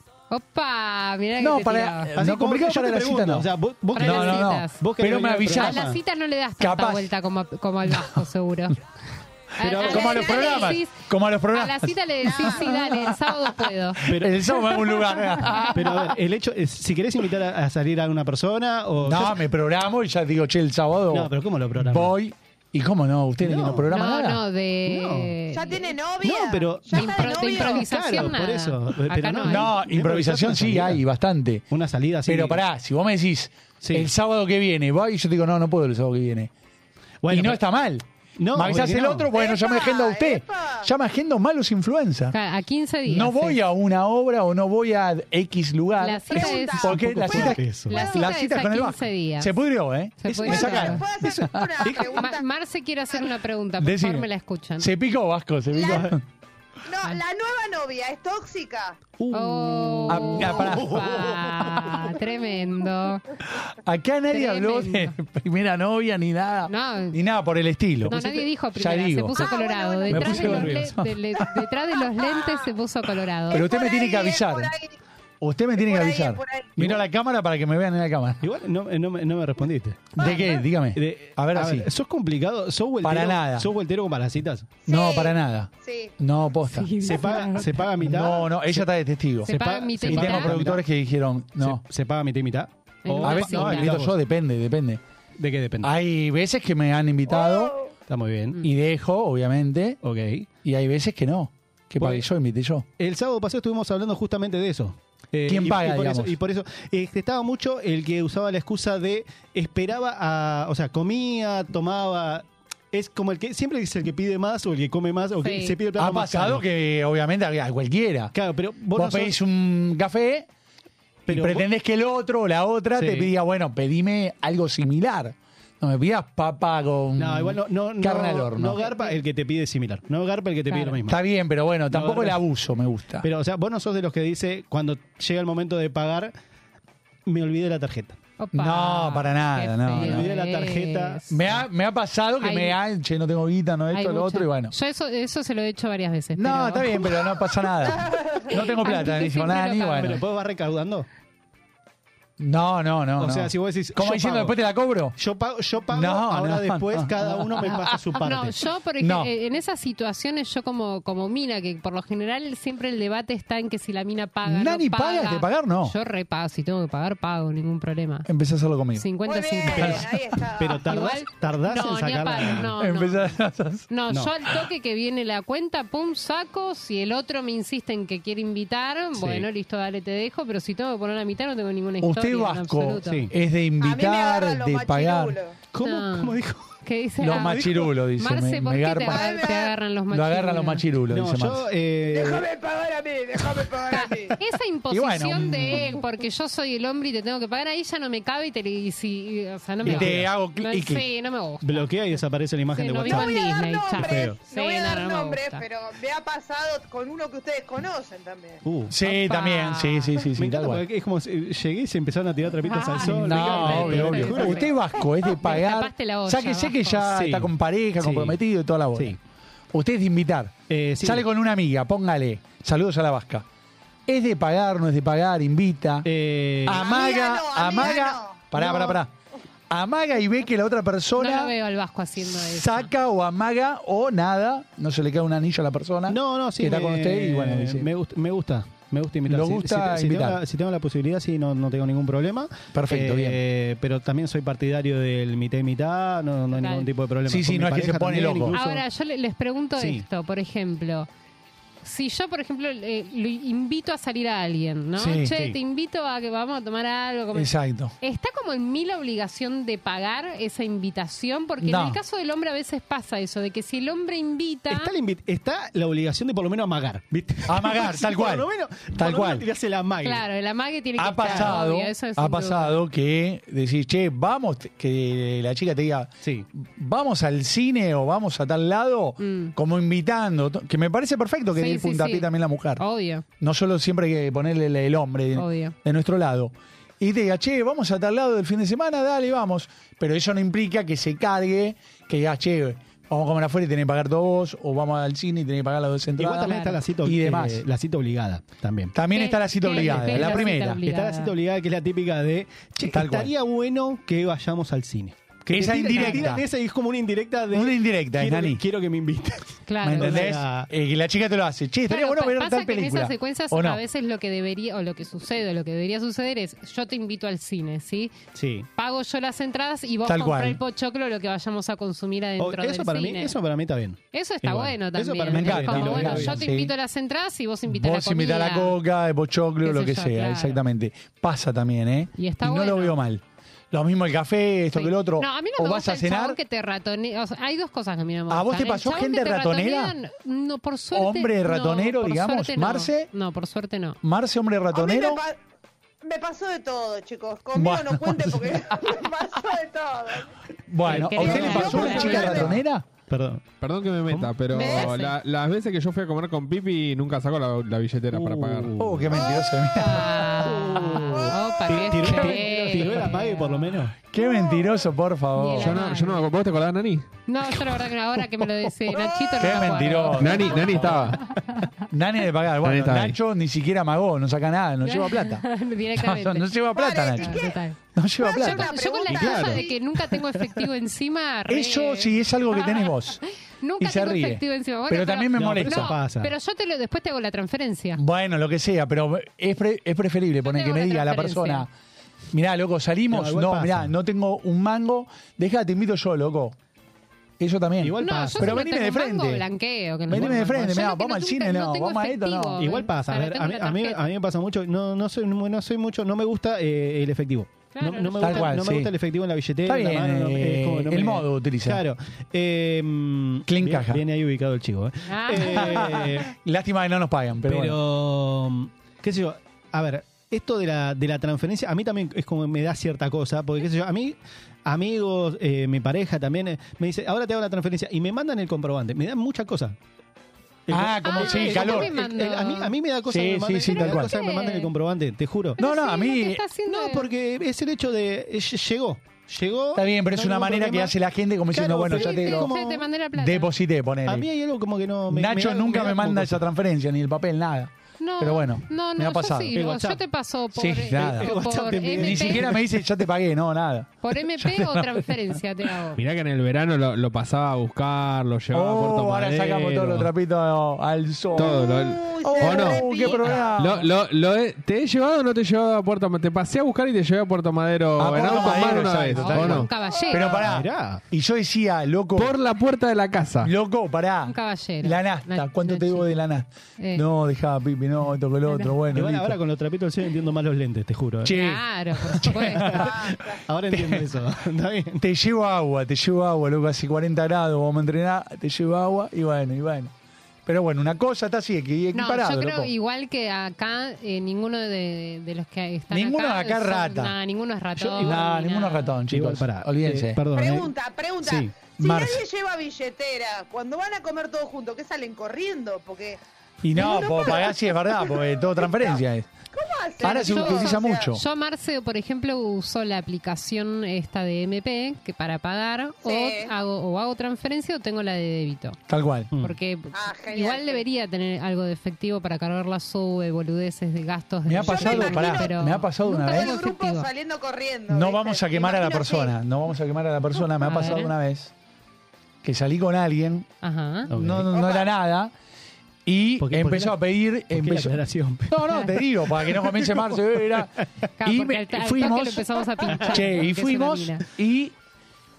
Opa, mirá que No, te para- tiraba. eh, No, como complicado yo para te la cita, pregunto, no. O sea, vos, vos Para querés- No, las no, no. citas. Vos querés Pero me venir al A avisás. programa. la cita no le das tanta Capaz. vuelta como, a- como al vasco, seguro. A- Pero- la Como a los cita le programas. decís- Como a los A la programas. cita le decís, sí, dale, el sábado puedo. Pero- El sábado es un lugar. Pero a ver, el hecho es, si querés invitar a, a salir a una persona o... No, yo- me programo y ya digo, che, el sábado No, pero ¿cómo lo programas? voy. ¿Y cómo no? ¿Ustedes que No. no programan No, nada? no, de... ¿Ya tiene novia? No, pero- ¿Ya de está de impro- de novio? improvisación. Claro, nada. por eso. Acá Pero no no, hay. No, no improvisación improvisás sí una hay salida. bastante. Una salida así. Pero pará, Ah, si vos me decís Sí. el sábado que viene, voy y yo te digo, no, no puedo el sábado que viene. Bueno, y no pero- está mal. No, No, me avisás porque el no. otro, bueno, ya me Epa, agenda usted. epa. Ya me agenda malos influenza. A 15 días. No voy es. a una obra o no voy a X lugar. La cita Es- es- Porque la ¿Puedo cita, hacer eso? La cita es a con el 15 bajo. días. Se pudrió, ¿eh? Se Es- pudrió. Me Bueno, sacaron. ¿puedo hacer una Ma- pregunta? Marce quiere hacer una pregunta, por Decime. favor me la escuchan. Se picó, Vasco, se picó. La- No, la nueva novia es tóxica. Oh, Ah, ah, pará. pa, tremendo. Acá nadie habló de Tremendo. primera novia ni nada. No. Ni nada por el estilo. No, nadie dijo Ya primero, se digo. puso Ah, colorado. bueno, bueno. Me Detrás puse de, los le- nervioso. de le- detrás de los lentes se puso colorado. Pero Es usted me por tiene que ahí, es avisar. por ahí. Usted me tiene que por ahí, avisar. por ahí. Miro la cámara para que me vean en la cámara. Igual no, no me- no me respondiste. Ah, ¿De qué? Dígame. De- a ver, así. ¿Sos complicado? ¿Sos vueltero? Para nada. ¿Sos vueltero con las citas? No, Sí. para nada. Sí. No, posta. ¿Se paga, se paga mitad? No, no, ella está de testigo. Se se paga paga- mi se Y paga tengo mitad. productores que dijeron, no. ¿Se, se paga mitad y mitad? En una A veces, cita. no, invitás invito vos. yo, depende, depende. ¿De qué depende? Hay veces que me han invitado Está muy bien. y dejo, obviamente, Ok. y hay veces que no. Que Bueno. pagué yo, invité yo. El sábado pasado estuvimos hablando justamente de eso. Eh, ¿Quién y- paga, y por digamos? eso, y por eso eh, estaba mucho el que usaba la excusa de esperaba a, o sea, comía, tomaba, es como el que siempre es el que pide más o el que come más o que Sí. se pide el plato Ha más pasado caro. que, obviamente, a cualquiera. Claro, pero vos, Vos, no sos- pedís un café Pero y vos- pretendés que el otro o la otra Sí. te diga, bueno, pedime algo similar. No me pidas papa con no, igual no, no, no- Mm. carne al horno. no garpa el que te pide similar, no garpa el que te pide Claro. lo mismo. Está bien, pero bueno, tampoco el garpa. abuso me gusta. Pero, o sea, vos no sos de los que dice cuando llega el momento de pagar, me olvidé la tarjeta. Opa, No, para nada, qué no, feo no. Olvidé la tarjeta. es. me, ha, me ha pasado que Hay- me han, che, no tengo guita, no Hay esto, lo mucha- otro, y bueno. Yo eso, eso se lo he hecho varias veces. No, pero- está bien, pero no pasa nada. No tengo plata, Antes ni digo siempre nada, lo ni pago. bueno. Pero vos vas recaudando. No, no, no. o no. sea, si vos decís. Como yo diciendo, pago. después te la cobro. Yo pago, yo pago No, ahora no, después no. cada uno me pasa su parte. Ah, No, yo, por ejemplo, en esas situaciones, yo como, como mina, que por lo general siempre el debate está en que si la mina paga. Nani no paga, de pagar no. Yo repago, si tengo que pagar, pago, ningún problema. Empecé a hacerlo conmigo. 50 Pero tardás, Igual- tardás No, en ni a sacar palo, la- no, No, yo al toque que viene la cuenta, pum, saco. Si el otro me insiste en que quiere invitar, Sí. bueno, listo, dale, te dejo. Pero si tengo que poner la mitad, no tengo ninguna historia. Usted en vasco Eh, absoluto. es de invitar, de pagar. ¿Cómo, dijo? ¿Qué dice? Los Ah, machirulos, dice. Marce, me, ¿por me qué garpa. te, agar- te agarran los Lo machirulos? agarran los machirulos, No, dice yo, Marce. eh, pagar a mí, déjame pagar a mí. Esa Y imposición bueno, mm. de él, porque yo soy el hombre y te tengo que pagar, ahí ya no me cabe y te y si, y, o sea, no me Y te gusta. hago clic No, y clic. Sí, no me gusta. Bloquea y desaparece la imagen Sí, de no vivo WhatsApp. en Disney, Qué chao. feo. Sí, No voy a no, dar no me nombres, gusta. pero me ha pasado con uno que ustedes conocen también. Uh. Sí, también. Sí, sí, sí, Me sí, tal encanta cual. porque es como si- llegué y se empezaron a tirar trapitos Ah, al sol. Me encanta. No, obvio, Te obvio. juro que- Usted es vasco, es de pagar. tapaste la olla, Ya que sé que ya vasco. está con pareja, Sí. comprometido y toda la bola. Sí. Usted es de invitar. Eh, sí. Sale con una amiga, póngale. Saludos a la vasca. ¿Es de pagar, no es de pagar? Invita. Eh, amaga, Amiga no, amiga amaga. no. Pará, pará, pará. Amaga y ve que la otra No persona lo veo al Vasco haciendo eso. saca o amaga o nada. No se le cae un anillo a la persona. No, no, sí. Que está con me- usted y bueno, dice. me, gust- me gusta. Me gusta invitar. Lo Si- gusta si, te- si invitar. tengo la, si tengo la posibilidad, sí, no, no tengo ningún problema. Eh, Perfecto, bien. Pero también soy partidario del mitad y mitad, no, no Total. hay ningún tipo de problema. Sí, sí, Con mi no es que se pareja pone también, loco. incluso. Ahora, yo le- les pregunto Sí. esto, por ejemplo. Si yo, por ejemplo, le- lo invito a salir a alguien, ¿no? Sí, che, sí. te invito a que vamos a tomar algo. como- Exacto. ¿Está como en mí la obligación de pagar esa invitación? Porque No. en el caso del hombre a veces pasa eso, de que si el hombre invita... Está la, invi- está la obligación de por lo menos amagar, ¿viste? Amagar, tal cual. Por lo menos, por Tal lo cual. menos tirarse la amague. Claro, el amague tiene que ha estar, pasado, obvio, eso es ha sin duda. pasado que decís, che, vamos, que la chica te diga, Sí. vamos al cine o vamos a tal lado, Mm. como invitando, to- que me parece perfecto que Sí, dé el sí, puntapié sí. también la mujer. Obvio, No solo siempre hay que ponerle el- el hombre de, obvio. de nuestro lado. Y te diga, che, vamos a tal lado del fin de semana, dale, vamos. Pero eso no implica que se cargue, que digas, che, vamos a comer afuera y tenés que pagar todos vos, o vamos al cine y tenés que pagar las dos entradas. Igual también está la cita, Y eh, demás. la cita obligada también. También ¿Qué- está la cita qué- obligada, qué es la, la cita primera. obligada? Está la cita obligada, que es la típica de, che, Tal cual. estaría bueno que vayamos al cine. Que Esa te tiran- indirecta. te tiran Esa y es como una indirecta de... Una indirecta, es quiero, Nani. que, quiero que me invites. Claro. ¿Me entendés? O sea- Eh, que la chica te lo hace. Che, estaría Claro, bueno pa- ver pasa tal que En película. esas secuencias ¿O no? a veces lo que debería, o lo que sucede, o lo que debería suceder es, yo te invito al cine, ¿sí? Sí. Pago yo las entradas y vos Tal comprá cual. el pochoclo lo que vayamos a consumir O- adentro Oh, eso del para cine. mí, eso para mí está bien. Eso está Igual. bueno Eso también. para mí me encanta, Como, me bueno, encanta, yo te sí. invito las entradas y vos invitas la Vos invitás la comida. coca, el pochoclo, Qué lo sé que yo, sea, claro. exactamente. Pasa también, ¿eh? Y está no lo bueno. veo mal. Lo mismo el café, esto Sí. que el otro. No, a mí no o me vas gusta a el chabón cenar, que te ratonea. O sea, hay dos cosas que a mí no me ¿A vos gustan. te El pasó chabón gente que te ratonera? ratonean, No, por suerte. ¿Hombre no, ratonero, por digamos? suerte no. ¿Marce? No, por suerte no. Marce, hombre A mí me, ratonero. pa- me pasó de todo, chicos. Conmigo Bueno. no cuenten porque me pasó de todo. Bueno, ¿a Querés usted le hablar pasó de una la chica verdad. ratonera? Perdón. Perdón que me meta, pero ¿Ves? la- las veces que yo fui a comer con Pipi nunca saco la, la billetera para pagar. Uh. Oh, qué mentirosa, mira. Ah, opa, Ti- qué Oh, tiró- ti- feo. Tiró el amague por lo menos. Qué mentiroso, por favor. Yo no, yo no me acuerdo. ¿Vos te acordás, Nani? No, yo la verdad que ahora que me lo dice Nachito no Qué me acuerdo. mentiroso. Nani, Nani estaba. Nani de pagar. Nani Bueno, está ahí. Nacho ni siquiera magó, no saca nada, no lleva plata. Directamente. No, no lleva plata, Vale, Nacho. Ah, total. No lleva Bueno, plata. Una Yo con la pregunta. excusa Claro. de que nunca tengo efectivo encima. re- Eso sí es algo que tenés vos. Nunca y se tengo ríe. efectivo encima. Bueno, pero, también me No, pero molesta. eso pasa. Pero yo te lo, después te hago la transferencia. Bueno, lo que sea, pero es, pre- es preferible poner que tengo me la diga la transferencia. persona, mirá, loco, No, salimos, no, igual pasa. mirá, no tengo un mango, deja, te invito yo, loco. Eso también. Igual No, pasa. yo si Pero no venime tengo de un mango, frente. blanqueo, que no Venime tengo de mango. frente, Yo mirá, lo que vamos al tengo- cine, no, tengo vamos a esto, no. efectivo, Igual pasa, a, o sea, ver, tengo a mí, la a mí- tarjeta. a mí me pasa mucho, no, no, soy, no soy mucho, no me gusta eh, el efectivo. Claro, no, no me, Tal gusta, cual, no me sí. gusta el efectivo en la billetera. Está en la mano, bien, no me- es como no eh, el me- modo utiliza. Claro. Eh, mm, Clean bien- caja. Viene ahí ubicado el chico. eh. Ah. Eh, Lástima que no nos pagan, pero, pero, bueno. mm, qué sé yo, a ver, esto de la, de la transferencia, a mí también es como me da cierta cosa, porque qué sé yo, a mí, amigos, eh, mi pareja también, eh, me dice, ahora te hago la transferencia, y me mandan el comprobante, me dan muchas cosas. Ah, como Ah, sí, yo calor. también me- El- el- a, mí, a mí me da cosa Sí, que me sí, manden- sí, me tal da cual. cosa que me manden el comprobante, te juro. No, no, a Sí, lo que mí está haciendo No, es- porque es el hecho de. eh, Llegó. Llegó. está bien, pero no es una hay ningún manera que problema. hace la gente como diciendo, Claro, bueno, pero ya te es Sí, lo como- sí, te mandé la plata. deposité, A ponele. mí hay algo como que no. Nacho da- nunca da me como manda cosa. esa transferencia, ni el papel, nada. No, Pero bueno, no, no, me ha yo pasado. sí, no, yo te paso por, Sí, eh, nada. por- por Ni siquiera MP, me dice ya te pagué, no, nada. por MP o transferencia te hago. Mirá que en el verano lo, lo pasaba a buscar, lo llevaba a Puerto Oh, ahora Madero. sacamos todos los trapitos al sol. Todo, lo- oh, no. qué programa. Lo- lo- lo he- ¿Te he llevado o no te he llevado a Puerto Madero? Te pasé a buscar y te llevé a Puerto Madero A en Puerto auto a mano Madero, una vez. exacto, ¿o tal no? cual. Ah, caballero. Pero pará. Y yo decía, loco. Por la puerta de la casa. Loco, pará. Un caballero. La nasta. ¿Cuánto te digo de la nasta? Eh. No, dejaba Pipi, no, esto con lo otro. Bueno, Igual listo. ahora con los trapitos del cielo entiendo más los lentes, te juro. ¿eh? Che. Claro, por supuesto. Ahora entiendo eso. Está bien. Te llevo agua, te llevo agua, loco, hace 40 grados, vamos a entrenar, te llevo agua y bueno, y bueno. Pero bueno, una cosa está así, que No, equiparado, yo creo loco. igual que acá, eh, ninguno de, de los que están Ninguno acá... de acá es son- rata. nah, ninguno es ratón. Yo- ni nah, nada. ninguno es ratón, chicos. Igual, pará, Olvídense. eh, perdón, eh. Pregunta, pregunta. Sí, si Marce. nadie lleva billetera, cuando van a comer todos juntos, ¿qué salen corriendo? Porque, Y no, Ninguno pues paga. pagar sí es verdad, porque todo transferencia es. ¿cómo hacen? Ahora se Yo- utiliza o sea, mucho. Yo, Marce, por ejemplo, uso la aplicación esta de MP que para pagar Sí. o, hago, o hago transferencia o tengo la de débito. Tal cual. Porque Ah, genial. igual debería tener algo de efectivo para cargar la sube, boludeces de gastos. Me de- ha pasado, Pero pará, me ha pasado una nunca vez. Todo tengo el grupo efectivo. saliendo corriendo. No ¿viste? vamos a Me quemar a la imagino así. persona, no vamos a quemar a la persona. Me ha A pasado ver. una vez que salí con alguien, Ajá. Ok. no, no Opa. era nada, y ¿Por qué- por qué empezó la- a pedir... ¿Por qué la empezó- aclaración? No, no, te digo, para que no comience marzo. eh, Era, Claro, y porque me- al ta- al toque lo fuimos, empezamos a pinchar, che, porque y es una fuimos mina. y